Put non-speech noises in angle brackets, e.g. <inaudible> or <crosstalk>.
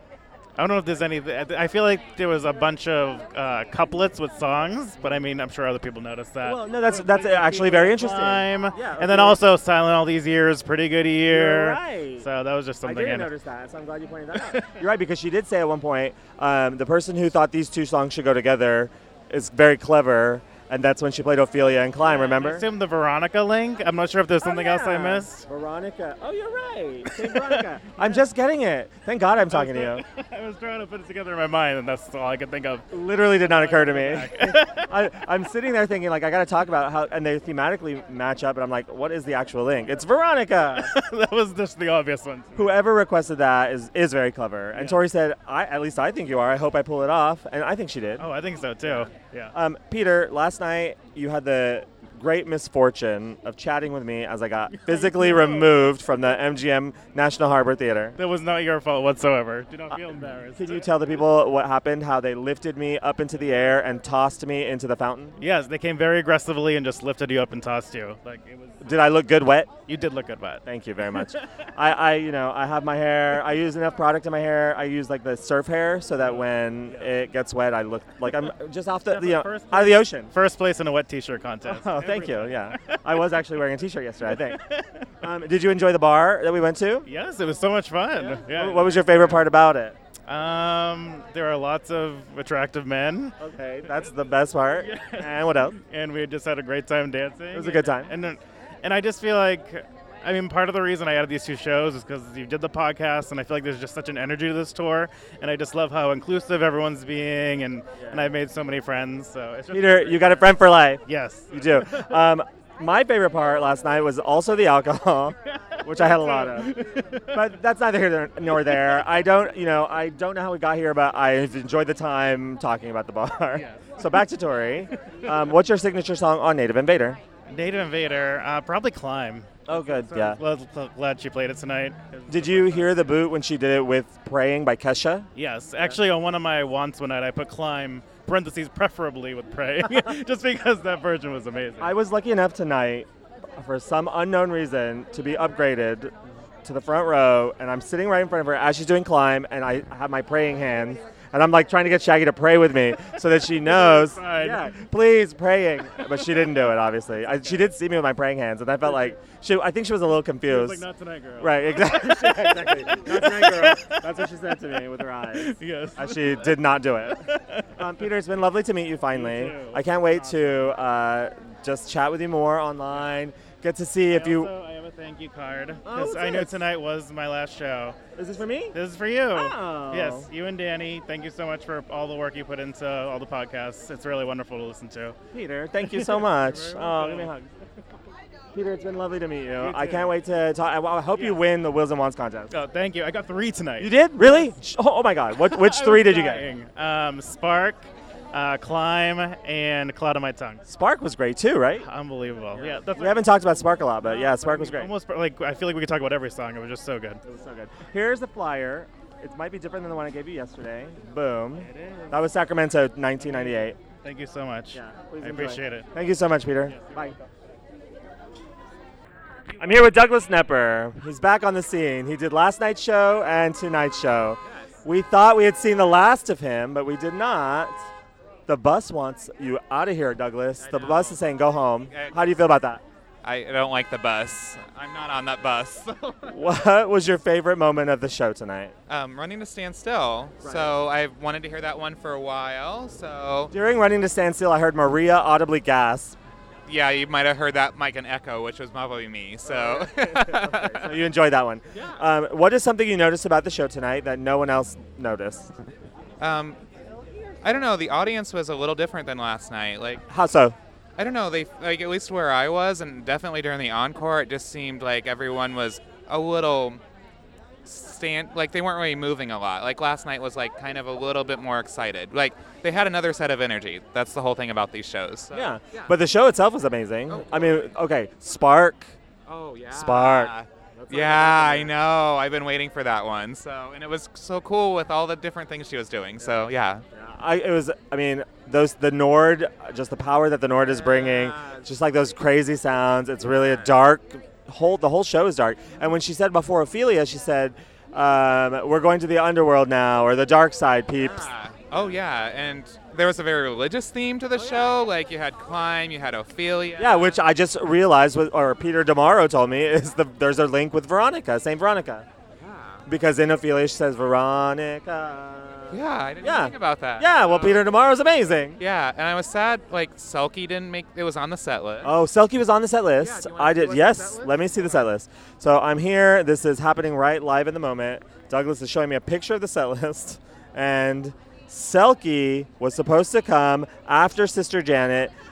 don't know if there's any. I feel like there was a bunch of uh, couplets with songs, but I mean, I'm sure other people noticed that. well, no, that's that's actually very interesting. Time, Yeah, and then okay. also silent all these years, pretty good <laughs> year. You're right. So that was just something. I didn't and- notice that, so I'm glad you pointed that out. You're right, because she did say at one point, um, the person who thought these two songs should go together is very clever, and that's when she played Ophelia and Klein, I remember? assume the Veronica link. I'm not sure if there's Oh, something else I yeah. missed. Veronica. Oh, you're right. Say Veronica. I'm just getting it. Thank God I'm talking to <laughs> I was trying to put it together in my mind, and that's all I could think of. you. Literally did not occur to me. <laughs> I, I'm sitting there thinking, like, I got to talk about how, and they thematically match up, and I'm like, what is the actual link? It's Veronica. <laughs> that was just the obvious one. Whoever requested that is, is very clever. And Tori said, I, at least I think you are. I hope I pull it off. And I think she did. Oh, I think so too. Yeah. Um, Peter, last night you had the great misfortune of chatting with me as <laughs> I got physically removed from the MGM National Harbor Theater. that was not your fault whatsoever. Do not feel Uh, embarrassed. Can you tell the people what happened? How they lifted me up into the air and tossed me into the fountain? Yes, they came very aggressively and just lifted you up and tossed you. Like it was. Did I look good wet? You did look good, but Thank you very much. I, I, you know, I have my hair. I use enough product in my hair. I use like the surf hair so that when it gets wet, I look like I'm just off the, but you know, first out of the ocean. first place in a wet T-shirt contest. Oh, thank you. Yeah, I was actually wearing a T-shirt yesterday. I <laughs> think. Um, did you enjoy the bar that we went to? Yes, it was so much fun. Yeah. What was your favorite part about it? Um, there are lots of attractive men, Okay, that's the <laughs> best part. And what else? and we just had a great time dancing. It was a good time. And then- and I just feel like, I mean, part of the reason I added these two shows is because you did the podcast, and I feel like there's just such an energy to this tour, and I just love how inclusive everyone's being, and and I've made so many friends. So it's just Peter, you got a friend for life. Yes. <laughs> You do. Um, my favorite part last night was also the alcohol, <laughs> which I had a lot of. But that's neither here nor there. I don't, you know, I don't know how we got here, but I enjoyed the time talking about the bar. So back to Tori. Um, what's your signature song on Native Invader? Native Invader, uh, probably climb. Oh, good. So Yeah. Glad, glad she played it tonight. Did you hear the boot when she did it with "Praying" by Kesha? Yes, actually, on one of my wants one night, I put climb parentheses preferably with pray, <laughs> just <laughs> because that version was amazing. I was lucky enough tonight, for some unknown reason, to be upgraded to the front row, and I'm sitting right in front of her as she's doing climb, and I have my praying hands, and I'm like trying to get Shaggy to pray with me so that <laughs> she knows. Fine. Yeah, please praying, but she didn't do it. Obviously, I, she did see me with my praying hands, and I felt like she. I think she was a little confused. It's like not tonight, girl. <laughs> Right, exactly. Yeah, exactly. That's my girl. That's what she said to me with her eyes. Yes. Uh, she did not <laughs> do it. Um, Peter, it's been lovely to meet you finally. too. I can't wait to uh, just chat with you more online. Get to see if I you. also- Oh, I have a thank you card Oh, because what's I know this? tonight was my last show. Is this for me? This is for you. Oh. Yes, you and Danny. Thank you so much for all the work you put into all the podcasts. It's really wonderful to listen to. Peter, thank you so much. very oh, give me a hug. welcome. Peter, it's been lovely to meet you. I too. can't wait to talk. I, well, I hope you win the Wills and Wants contest. Oh, thank you. I got three tonight. You did? Really? Sh- Oh, oh my <laughs> God. What, which three did you get? get? Um, Spark, uh, Climb, and Cloud on My Tongue. Spark was great too, right? Unbelievable. Yeah, that's We haven't talked about Spark a lot, but yeah, Spark was great. Almost like I feel like we could talk about every song. It was just so good. It was so good. Here's the flyer. It might be different than the one I gave you yesterday. Boom. That was Sacramento 1998. Thank you so much. please I enjoy. appreciate it. Thank you so much, Peter. Bye. I'm here with Douglas Nepper. He's back on the scene. He did last night's show and tonight's show. We thought we had seen the last of him, but we did not. The bus wants you out of here, Douglas. the bus is saying go home. Uh, How do you feel about that? <laughs> I don't like the bus. I'm not on that bus. <laughs> What was your favorite moment of the show tonight? um, running to stand still. So I wanted to hear that one for a while. So During running to stand still, I heard Maria audibly gasp. yeah, you might have heard that mic and echo, which was probably me. So So you enjoyed that one. Yeah. Um, what is something you noticed about the show tonight that no one else noticed? <laughs> um, I don't know. The audience was a little different than last night. Like How so? I don't know. They like at least where I was, and definitely during the encore, it just seemed like everyone was a little stand like they weren't really moving a lot. Like last night was like kind of a little bit more excited. Like they had another set of energy. That's the whole thing about these shows. So. Yeah. But the show itself was amazing. I mean, okay, Spark. Oh yeah. Spark. Yeah, I know. I've been waiting for that one. So, and it was so cool with all the different things she was doing. So, yeah. I, it was. I mean, those the Nord, just the power that the Nord is bringing, just like those crazy sounds. It's really a dark whole. The whole show is dark. And when she said before Ophelia, she said, um, "We're going to the underworld now, or the dark side, peeps." Oh yeah, and there was a very religious theme to the Oh, show. Like you had climb, you had Ophelia. Yeah, which I just realized, was, or Peter Damaro told me, is the there's a link with Veronica, Saint Veronica, because in Ophelia she says Veronica. Yeah, I didn't Uh, Yeah. think about that. Oh. Yeah, well, So- Peter Damaro's amazing. Yeah, and I was sad. Like Selkie didn't make. It was on the set list. Oh, Selkie was on the set list. do you wanna I see did. what's on the set Yes, list? let me see the set list. So I'm here. This is happening right live in the moment. Douglas is showing me a picture of the set <laughs> list, and Selkie was supposed to come after Sister Janet.